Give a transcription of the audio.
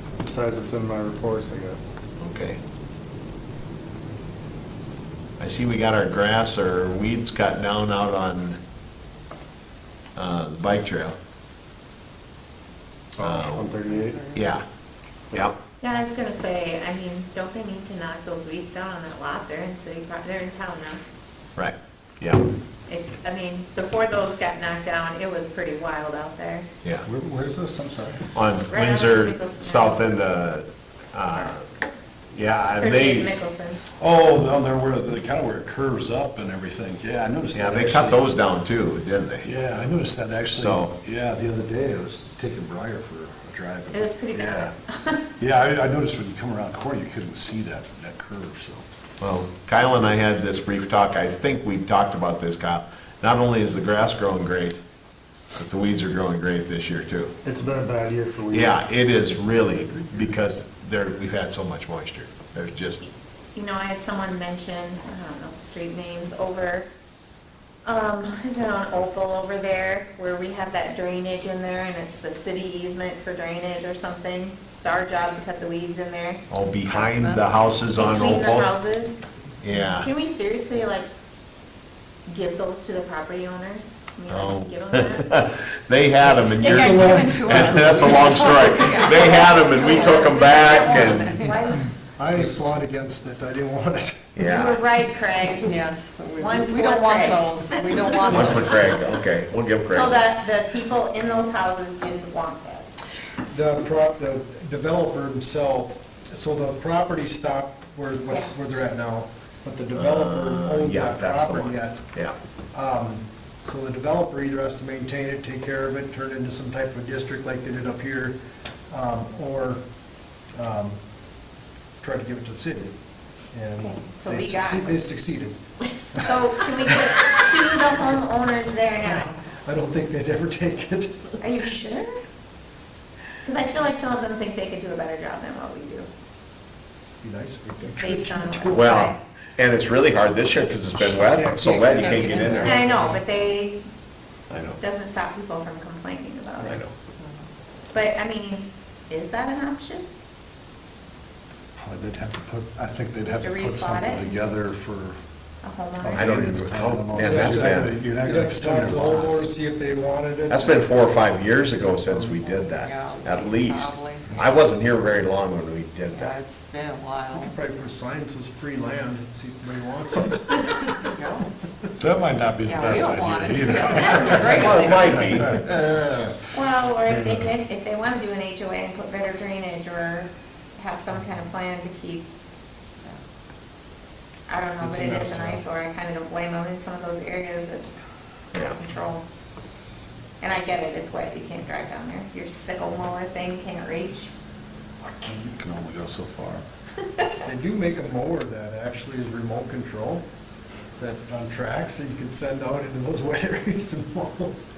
besides what's in my reports, I guess. Okay. I see we got our grass or weeds cut down out on uh, the bike trail. Uh, One thirty-eight. Yeah, yep. Yeah, I was gonna say, I mean, don't they need to knock those weeds down on that lot? They're in city, pro- they're in town now. Right, yeah, It's, I mean, before those got knocked down, it was pretty wild out there. yeah. Where, where's this, I'm sorry? On Right on Windsor, Mickelson. south end of, uh, yeah, and Pretty they, Mickelson. Oh, down there where, the kind of where it curves up and everything, yeah, I noticed yeah, that. they cut actually. those down too, didn't they? Yeah, I noticed that actually, So- yeah, the other day, I was taking Briar for a drive. and- It was pretty bad. Yeah, Yeah, I, I noticed when you come around the corner, you couldn't see that, that curve, so. Well, Kyle and I had this brief talk, I think we talked about this, Kyle. Not only is the grass growing great, but the weeds are growing great this year too. It's been a bad year for weeds. Yeah, it is really, because there, we've had so much moisture. There's just, You know, I had someone mention, I don't know, the street names over, um, is it on Opal over there where we have that drainage in there and it's the city easement for drainage or something? It's our job to cut the weeds in there. oh, behind the houses on Between the Opal. houses. Can Yeah, we seriously, like, give those to the property owners? I mean, like, No. Give them that? they had them and They years, got given to us. that's a long story. They had them and we took them back and, Why do- I fought against it, I didn't want it. You were yeah. right, Craig. Yes, we we One don't foot want reg. those, we don't want One for those. Craig, okay, we'll give Craig. So that the people in those houses didn't want that. The prop, the developer himself, so the property stopped where, what- where they're at now, but the developer Uh, owns Yeah, that that's the property one, yet. yeah. Um, So the developer either has to maintain it, take care of it, turn it into some type of district like they did up here, um, or, um, try to give it to the city. And Okay, so they we got- succeed- they succeeded. So can we give to the homeowners there now? I don't think they'd ever take it. Are you sure? Because I feel like some of them think they could do a better job than what we do, Be nice if we just could. based on. what- Well, and it's really hard this year because it's been wet, so wet you can't get in Yeah, I there. know, but they, I know, doesn't stop people from complaining about it. I know. But, I mean, is that an option? Oh, They'd have to put, I think they'd have To to replot put something it? together for. A homeowner? I don't even- It's kind of the most- Yeah, that's bad. You're not gonna You'd have to talk to extend the the homeowner, laws. see if they wanted it. That's been four or five years ago since we did that, Yeah, at least. probably. I wasn't here very long when we did Yeah, that. it's been a You while. could probably put a sign that says free land, and see if anybody wants it. No. That might not be the Yeah, we best don't want it. idea either. Well, it Yes, might be. Well, or if they, could- if they want to do an HOA and put better drainage or have some kind of plan to keep, uh, I don't know, It's but a it mess is an now. eyesore. I kind of don't blame them. In some of those areas, it's out Yeah. of control. And I get it, it's wet, you can't drive down there. Your sickle mower thing can't reach. You can only go so far. They do make a mower that actually is remote control, that on tracks, that you can send out into those wet areas and mow.